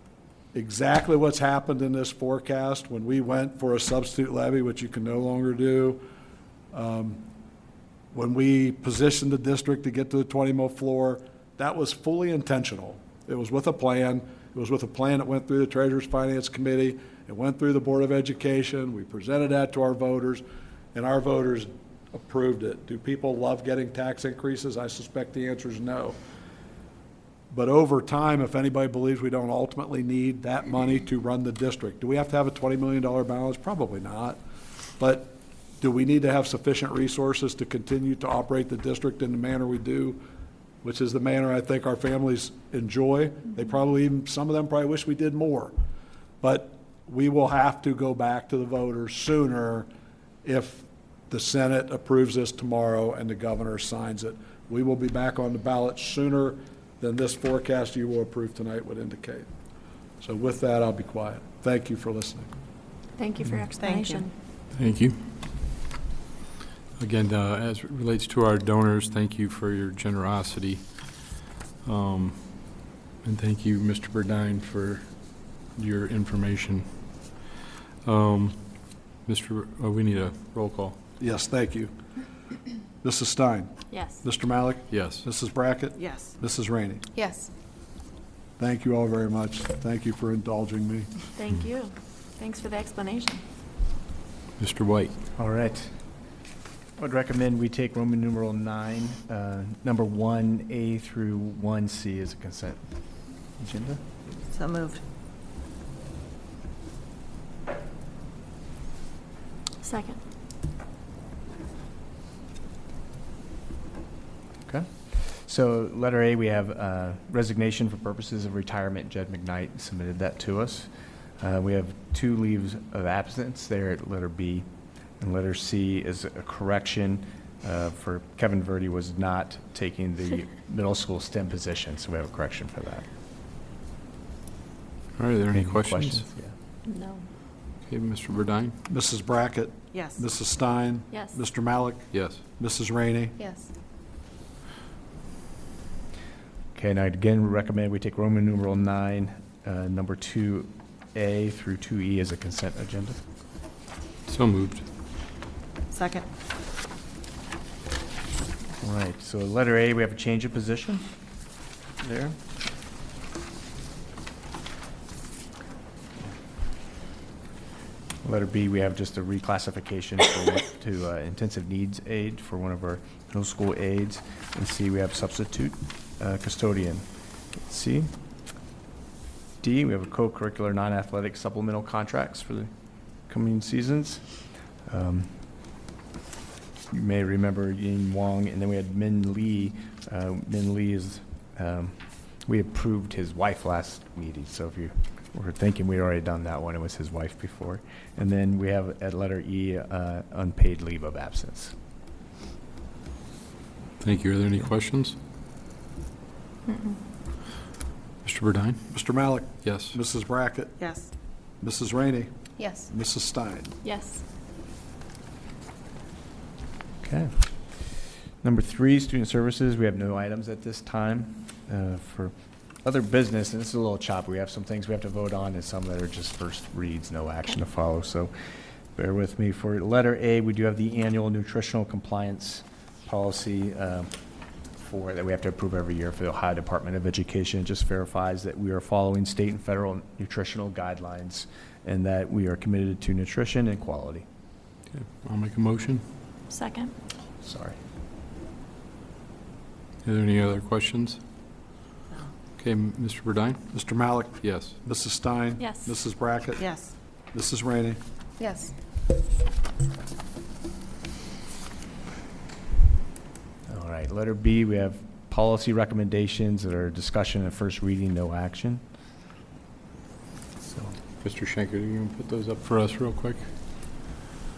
exactly what's happened in this forecast, when we went for a substitute levy, which you can no longer do, um, when we positioned the district to get to the 20-mil floor, that was fully intentional. It was with a plan. It was with a plan that went through the Treasurers Finance Committee. It went through the Board of Education. We presented that to our voters, and our voters approved it. Do people love getting tax increases? I suspect the answer is no. But over time, if anybody believes we don't ultimately need that money to run the district, do we have to have a $20 million balance? Probably not. But do we need to have sufficient resources to continue to operate the district in the manner we do, which is the manner I think our families enjoy? They probably, even some of them probably wish we did more. But we will have to go back to the voters sooner if the Senate approves this tomorrow and the governor signs it. We will be back on the ballot sooner than this forecast you will approve tonight would indicate. So with that, I'll be quiet. Thank you for listening. Mm-hmm. Thank you for your explanation. Thank you. Again, uh, as it relates to our donors, thank you for your generosity. Um, And thank you, Mr. Burdine, for your information. Um, Mr., oh, we need a roll call. Yes, thank you. Mrs. Stein, Yes. Mr. Malik, Yes. Mrs. Brackett, Yes. Mrs. Rainey. Yes. Thank you all very much. Thank you for indulging me. Thank you. Thanks for the explanation. Mr. White. All right. I would recommend we take Roman numeral nine, uh, number one A through one C as a consent agenda. So moved. Second. Okay. So letter A, we have uh, resignation for purposes of retirement. Jed McKnight submitted that to us. Uh, We have two leaves of absence there at letter B. And letter C is a correction uh, for Kevin Verdi was not taking the middle school STEM position, so we have a correction for that. All right, are there any questions? Yeah. No. Okay, Mr. Burdine? Mrs. Brackett, Yes. Mrs. Stein, Yes. Mr. Malik, Yes. Mrs. Rainey. Yes. Okay, and I'd again recommend we take Roman numeral nine, uh, number two A through two E as a consent agenda. So moved. Second. All right, so letter A, we have a change of position there. Letter B, we have just a reclassification for- to uh, intensive needs aid for one of our middle school aides. And C, we have substitute uh, custodian. C. D, we have a co-curricular non-athletic supplemental contracts for the coming seasons. Um, you may remember Yin Wong, and then we had Min Lee. Uh, Min Lee is, um, we approved his wife last meeting, so if you were thinking, we'd already done that one, it was his wife before. And then we have at letter E, uh, unpaid leave of absence. Thank you. Are there any questions? Mm-mm. Mr. Burdine? Mr. Malik, Yes. Mrs. Brackett, Yes. Mrs. Rainey, Yes. Mrs. Stein. Yes. Okay. Number three, student services, we have no items at this time. Uh, For other business, and this is a little choppy, we have some things we have to vote on and some that are just first reads, no action to follow, so bear with me. For letter A, we do have the annual nutritional compliance policy uh, for, that we have to approve every year for the Ohio Department of Education. It just verifies that we are following state and federal nutritional guidelines and that we are committed to nutrition and quality. Okay, I'll make a motion. Second. Sorry. Are there any other questions? Okay, m- Mr. Burdine? Mr. Malik, Yes. Mrs. Stein. Yes. Mrs. Brackett, Yes. Mrs. Rainey. Yes. All right, letter B, we have policy recommendations that are discussion and first reading, no action. So, Mr. Shanker, you can put those up for us real quick?